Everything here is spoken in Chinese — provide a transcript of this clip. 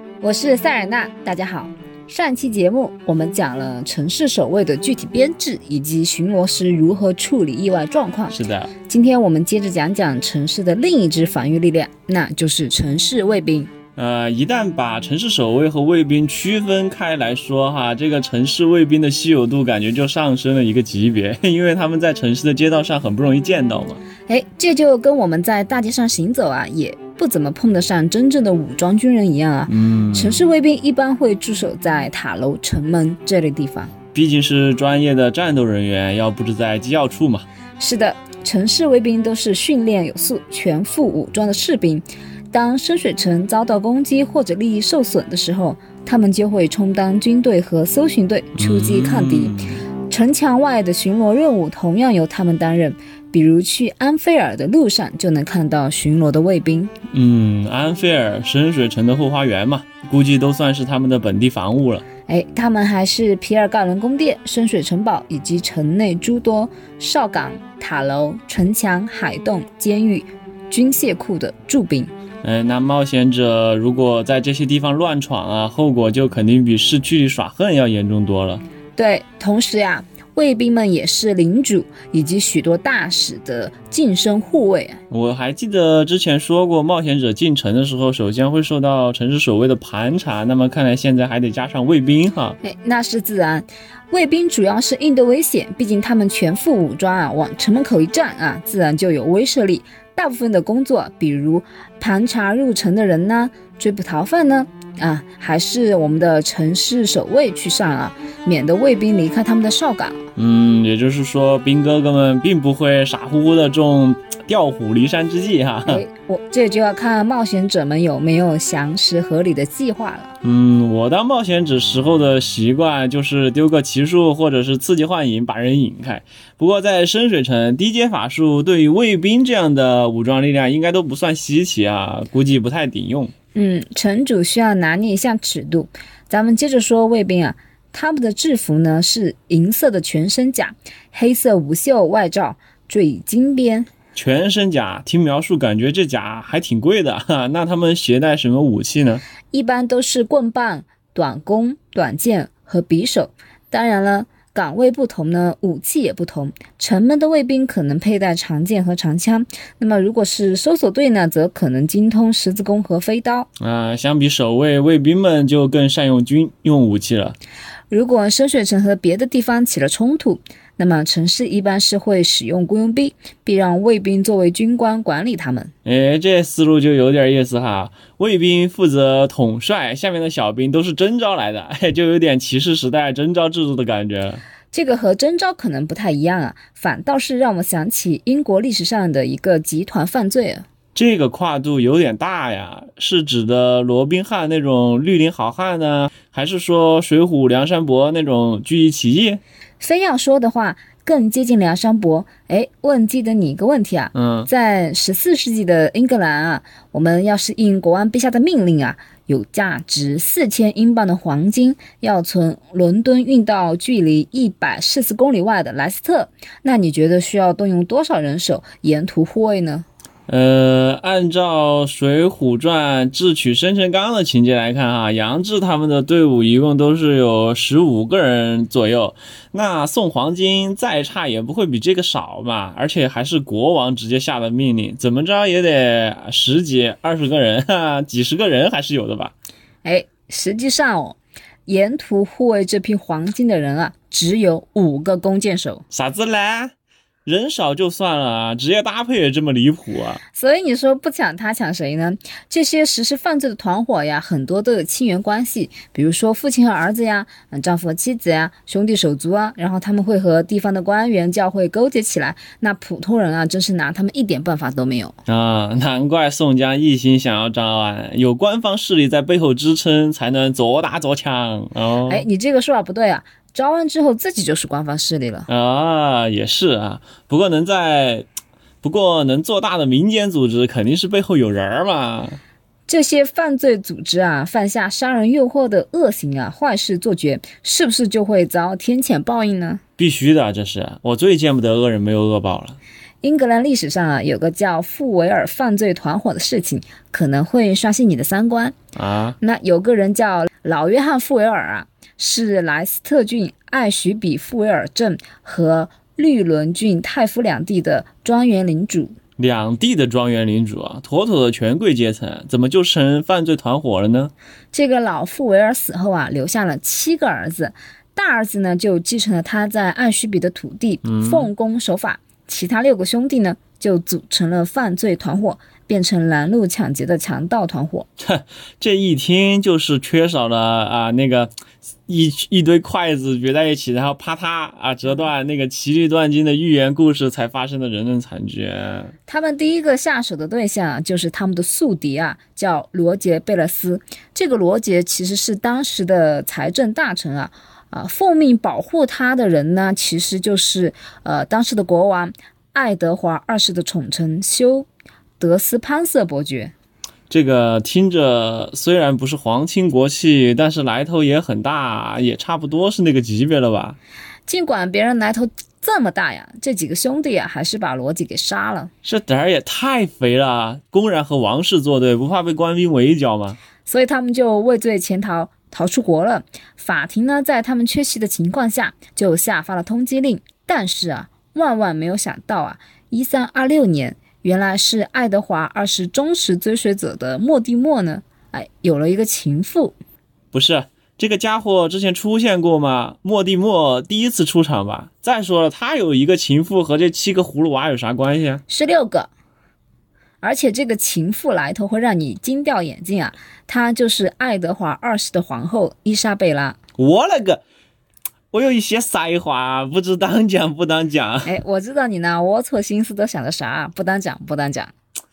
我是塞尔纳，大家好。上期节目我们讲了城市守卫的具体编制以及巡逻时如何处理意外状况。是的，今天我们接着讲讲城市的另一支防御力量，那就是城市卫兵。呃，一旦把城市守卫和卫兵区分开来说，哈，这个城市卫兵的稀有度感觉就上升了一个级别，因为他们在城市的街道上很不容易见到嘛。哎，这就跟我们在大街上行走啊，也不怎么碰得上真正的武装军人一样啊。嗯，城市卫兵一般会驻守在塔楼、城门这类地方，毕竟是专业的战斗人员，要布置在机要处嘛。是的，城市卫兵都是训练有素、全副武装的士兵。当深水城遭到攻击或者利益受损的时候，他们就会充当军队和搜寻队出击抗敌。城墙外的巡逻任务同样由他们担任，比如去安菲尔的路上就能看到巡逻的卫兵。嗯，安菲尔深水城的后花园嘛，估计都算是他们的本地防务了。哎，他们还是皮尔盖伦宫殿、深水城堡以及城内诸多哨岗、塔楼、城墙、海洞、监狱、军械库的驻兵。哎，那冒险者如果在这些地方乱闯啊，后果就肯定比市区里耍横要严重多了。对，同时呀，卫兵们也是领主以及许多大使的近身护卫。我还记得之前说过，冒险者进城的时候，首先会受到城市守卫的盘查。那么看来现在还得加上卫兵哈。哎，那是自然，卫兵主要是应对危险，毕竟他们全副武装啊，往城门口一站啊，自然就有威慑力。大部分的工作，比如盘查入城的人呢，追捕逃犯呢，啊，还是我们的城市守卫去上啊，免得卫兵离开他们的哨岗。嗯，也就是说，兵哥哥们并不会傻乎乎的中调虎离山之计哈。哎，我这就要看冒险者们有没有详实合理的计划了。嗯，我当冒险者时候的习惯就是丢个奇术或者是刺激幻影把人引开。不过在深水城，低阶法术对于卫兵这样的武装力量应该都不算稀奇啊，估计不太顶用。嗯，城主需要拿捏一下尺度。咱们接着说卫兵啊。他们的制服呢是银色的全身甲，黑色无袖外罩，缀金边。全身甲，听描述感觉这甲还挺贵的哈。那他们携带什么武器呢？一般都是棍棒、短弓、短剑和匕首。当然了。岗位不同呢，武器也不同。城门的卫兵可能佩戴长剑和长枪，那么如果是搜索队呢，则可能精通十字弓和飞刀。啊，相比守卫，卫兵们就更善用军用武器了。如果深水城和别的地方起了冲突，那么城市一般是会使用雇佣兵，并让卫兵作为军官管理他们。哎，这思路就有点意思哈。卫兵负责统帅，下面的小兵都是征召来的，哎，就有点骑士时代征召制度的感觉。这个和征召可能不太一样啊，反倒是让我想起英国历史上的一个集团犯罪啊。这个跨度有点大呀，是指的罗宾汉那种绿林好汉呢，还是说水浒梁山伯那种聚义起义？非要说的话，更接近梁山伯。哎，问记得你一个问题啊，嗯，在十四世纪的英格兰啊，我们要是应国王陛下的命令啊，有价值四千英镑的黄金要从伦敦运到距离一百四十公里外的莱斯特，那你觉得需要动用多少人手沿途护卫呢？呃，按照《水浒传》智取生辰纲的情节来看，哈，杨志他们的队伍一共都是有十五个人左右。那送黄金再差也不会比这个少嘛，而且还是国王直接下的命令，怎么着也得十几、二十个人，哈，几十个人还是有的吧？哎，实际上哦，沿途护卫这批黄金的人啊，只有五个弓箭手。啥子嘞？人少就算了啊，职业搭配也这么离谱啊！所以你说不抢他抢谁呢？这些实施犯罪的团伙呀，很多都有亲缘关系，比如说父亲和儿子呀，嗯，丈夫和妻子呀，兄弟手足啊，然后他们会和地方的官员、教会勾结起来，那普通人啊，真是拿他们一点办法都没有啊！难怪宋江一心想要招安，有官方势力在背后支撑，才能左打左抢哦。哎，你这个说法不对啊！招完之后，自己就是官方势力了啊，也是啊。不过能在，不过能做大的民间组织，肯定是背后有人儿嘛。这些犯罪组织啊，犯下杀人诱惑的恶行啊，坏事做绝，是不是就会遭天谴报应呢？必须的，这是我最见不得恶人没有恶报了。英格兰历史上啊，有个叫富维尔犯罪团伙的事情，可能会刷新你的三观。啊，那有个人叫老约翰·富维尔啊，是莱斯特郡艾许比富维尔镇和绿伦郡泰夫两地的庄园领主。两地的庄园领主啊，妥妥的权贵阶层，怎么就成犯罪团伙了呢？这个老富维尔死后啊，留下了七个儿子，大儿子呢就继承了他在艾许比的土地，奉公守法；其他六个兄弟呢就组成了犯罪团伙，变成拦路抢劫的强盗团伙。这一听就是缺少了啊那个一一堆筷子撅在一起，然后啪嗒啊折断那个奇力断金的寓言故事才发生的人人惨剧。他们第一个下手的对象就是他们的宿敌啊，叫罗杰·贝勒斯。这个罗杰其实是当时的财政大臣啊，啊，奉命保护他的人呢，其实就是呃当时的国王爱德华二世的宠臣修德斯潘瑟伯爵。这个听着虽然不是皇亲国戚，但是来头也很大，也差不多是那个级别了吧？尽管别人来头这么大呀，这几个兄弟啊还是把罗辑给杀了。这胆儿也太肥了，公然和王室作对，不怕被官兵围剿吗？所以他们就畏罪潜逃，逃出国了。法庭呢，在他们缺席的情况下，就下发了通缉令。但是啊，万万没有想到啊，一三二六年，原来是爱德华二世忠实追随者的莫蒂莫呢，哎，有了一个情妇。不是这个家伙之前出现过吗？莫蒂莫第一次出场吧？再说了，他有一个情妇，和这七个葫芦娃有啥关系啊？十六个，而且这个情妇来头会让你惊掉眼镜啊！她就是爱德华二世的皇后伊莎贝拉。我勒个！我有一些实话，不知当讲不当讲。哎，我知道你呢，龌龊心思都想着啥？不当讲，不当讲。